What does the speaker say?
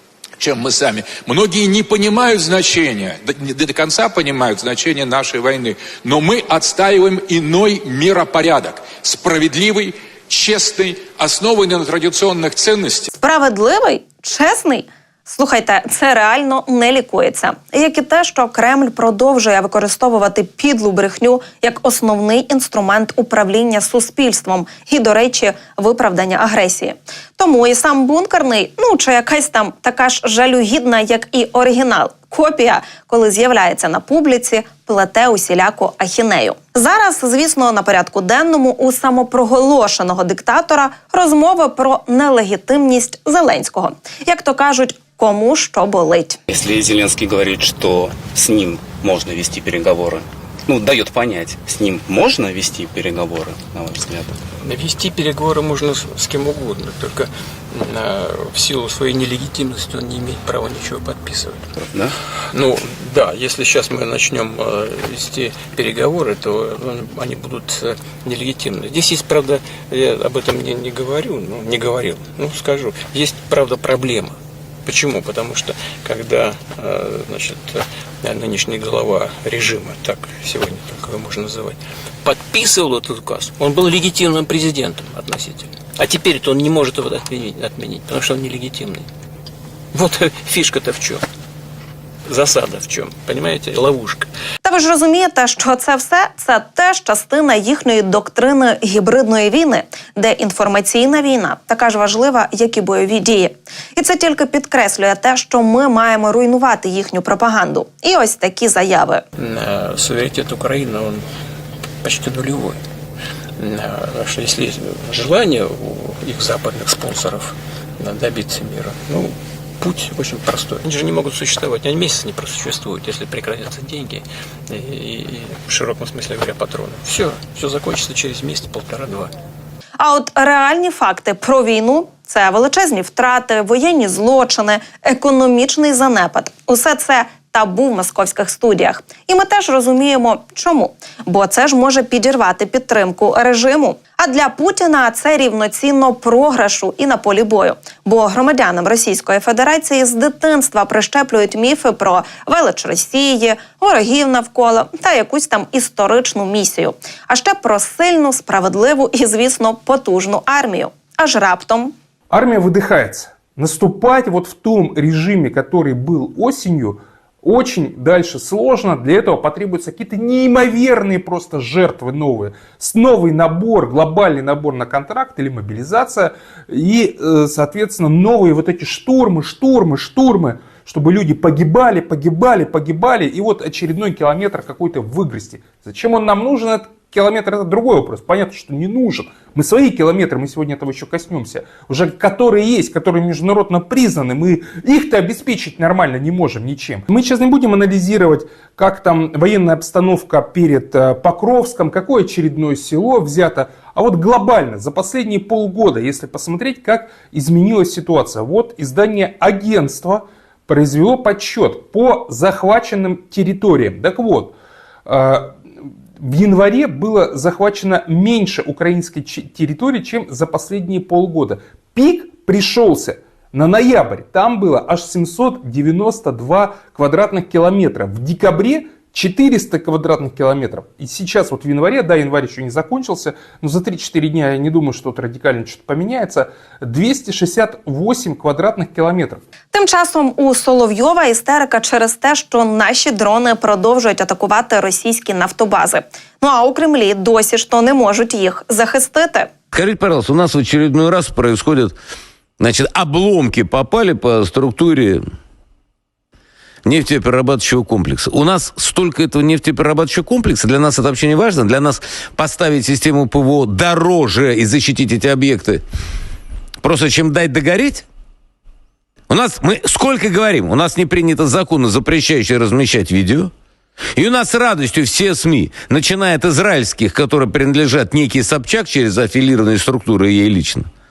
чем мы сами. Многие не понимают значения, не до конца понимают значение нашей войны, но мы отстаиваем иной миропорядок, справедливый, честный, основанный на традиционных ценностях. Справедливый, честный – Слухайте, це реально не лікується. Як і те, що Кремль продовжує використовувати підлу брехню як основний інструмент управління суспільством і, до речі, виправдання агресії. Тому і сам бункерний, ну чи якась там така ж жалюгідна, як і оригінал. Копія, коли з'являється на публіці, плете усіляку ахінею. Зараз, звісно, на порядку денному у самопроголошеного диктатора розмова про нелегітимність Зеленського. Як то кажуть, кому що болить. Якщо Зеленський говорить, що з ним можна вести переговоры, ну, дает понять, с ним можно вести переговоры, на ваш взгляд? Вести переговоры можно с, кем угодно, только э, в силу своей нелегитимности он не имеет права ничего подписывать. Да? Ну, да, если сейчас мы начнем э, вести переговоры, то э, они будут нелегитимны. Здесь есть, правда, я об этом не, не говорю, ну, не говорил, ну, скажу, есть, правда, проблема. Почему? Потому что когда значит, нынешний глава режима, так сегодня так его можно называть, подписывал этот указ, он был легитимным президентом относительно. А теперь-то он не может его отменить, отменить потому что он нелегитимный. Вот фишка-то в чем. засада в чому, розумієте, ловушка. Та ви ж розумієте, що це все це теж частина їхньої доктрини гібридної війни, де інформаційна війна така ж важлива, як і бойові дії. І це тільки підкреслює те, що ми маємо руйнувати їхню пропаганду. І ось такі заяви. Суверенітет України він почти нульовий. Що якщо желання у їх западних спонсорів добитися миру, ну путь очень простой. Они же не могут существовать, они месяц не просуществуют, если прекратятся деньги и, и- в широком смысле говоря патроны. Все, все закончится через месяц, полтора-два. А от реальні факти про війну це величезні втрати, воєнні злочини, економічний занепад. Усе це табу в московських студіях. І ми теж розуміємо, чому, бо це ж може підірвати підтримку режиму. А для Путіна це рівноцінно програшу і на полі бою. Бо громадянам Російської Федерації з дитинства прищеплюють міфи про велич Росії, ворогів навколо та якусь там історичну місію, а ще про сильну, справедливу і, звісно, потужну армію. Аж раптом армія видихається. Наступать вот в том режиме, который был осенью, очень дальше сложно. Для этого потребуются какие-то неимоверные просто жертвы новые. С новый набор, глобальный набор на контракт или мобилизация. И, э, соответственно, новые вот эти штурмы, штурмы, штурмы. Чтобы люди погибали, погибали, погибали. И вот очередной километр какой-то выгрести. Зачем он нам нужен, этот километр, это другой вопрос. Понятно, что не нужен. Мы свои километры, мы сегодня этого еще коснемся, уже которые есть, которые международно признаны, мы их-то обеспечить нормально не можем ничем. Мы сейчас не будем анализировать, как там военная обстановка перед э, Покровском, какое очередное село взято. А вот глобально, за последние полгода, если посмотреть, как изменилась ситуация. Вот издание агентства произвело подсчет по захваченным территориям. Так вот, э, в январе было захвачено меньше украинской территории, чем за последние полгода. Пик пришелся на ноябрь. Там было аж 792 квадратных километра. В декабре 400 квадратных километров. И сейчас вот в январе, да, январь еще не закончился, но за 3-4 дня я не думаю, что тут радикально что-то поменяется, 268 квадратных километров. Тим часом у Соловйова істерика через те, что наши дроны продолжают атаковать российские нафтобази. Ну а у Кремля досі что не могут их захистити. Скажіть, пожалуйста, у нас в очередной раз происходят, значит, обломки попали по структуре нефтеперерабатывающего комплекса. У нас столько этого нефтеперерабатывающего комплекса, для нас это вообще не важно. Для нас поставить систему ПВО дороже и защитить эти объекты, просто чем дать догореть. У нас, мы сколько говорим, у нас не принято законы, запрещающие размещать видео. И у нас с радостью все СМИ, начиная от израильских, которые принадлежат некий Собчак через аффилированные структуры ей лично,